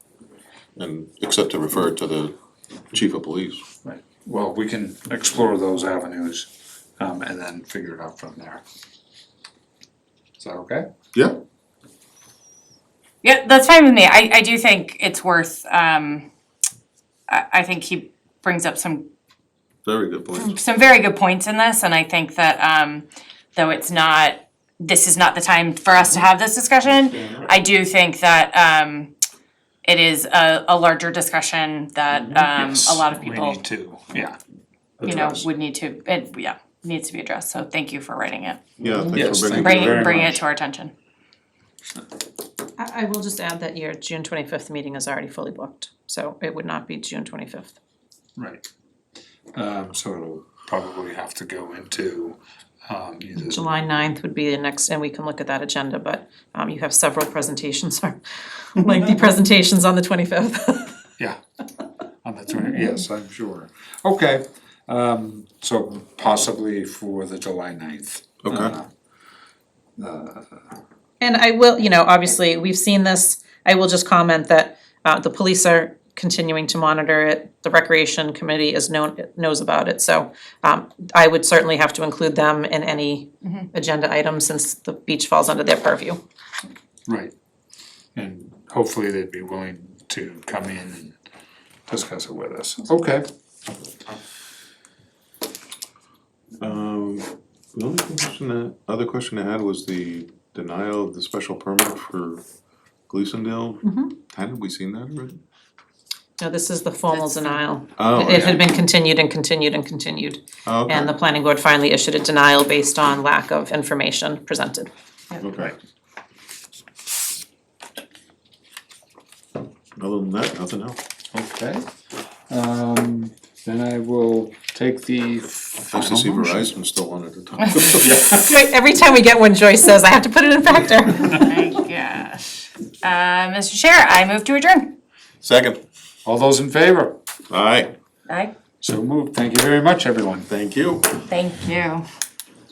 And, except to refer to the chief of police. Well, we can explore those avenues, um, and then figure it out from there. Is that okay? Yeah, Yeah, that's fine with me. I, I do think it's worth, um, I, I think he brings up some very good point. some very good points in this, and I think that um, though it's not, this is not the time for us to have this discussion. I do think that um, it is a, a larger discussion that um, a lot of Mm-hmm. We people, need to, yeah. you know, address. would need to. It, yeah, needs to be addressed. So thank you for writing it. Yeah, Yes, thanks for thank bringing. Bring you very bring it much. to our attention. I, I will just add that your June twenty-fifth meeting is already fully booked, so it would not be June twenty-fifth. Right. Um, so it'll probably have to go into, um, either. July 9th would be the next, and we can look at that agenda, but, um, you have several presentations, or lengthy presentations on the twenty-fifth. Yeah, on the twenty, yes, I'm sure. Okay, um, so possibly for the July ninth. Okay. And I will, you know, obviously, we've seen this, I will just comment that, uh, the police are continuing to monitor it. The Recreation Committee is known, knows about it, so, um, I would certainly have to include them in any Mm-hmm. agenda item since the beach falls under their purview. Right. And hopefully they'd be willing to come in and discuss it with us. Okay. Um, the only question that, other question I had was the denial of the special permit for Gleasondale. Mm-hmm. Hadn't we seen that already? No, this is the formal denial. Oh, It okay. had been continued and continued and continued, Oh, and the okay, planning board finally issued a denial based on lack of information presented. okay. Other than that, nothing else. Okay. Um, then I will take the Nice to final see motion. Verizon still wanted to talk. Right, every time we get one, Joyce says, I have to put it in factor. My gosh, uh, Mr. Chair, I move to adjourn. Second. All those in favor? All right, Aye. So moved. Thank you very much, everyone. thank you. Thank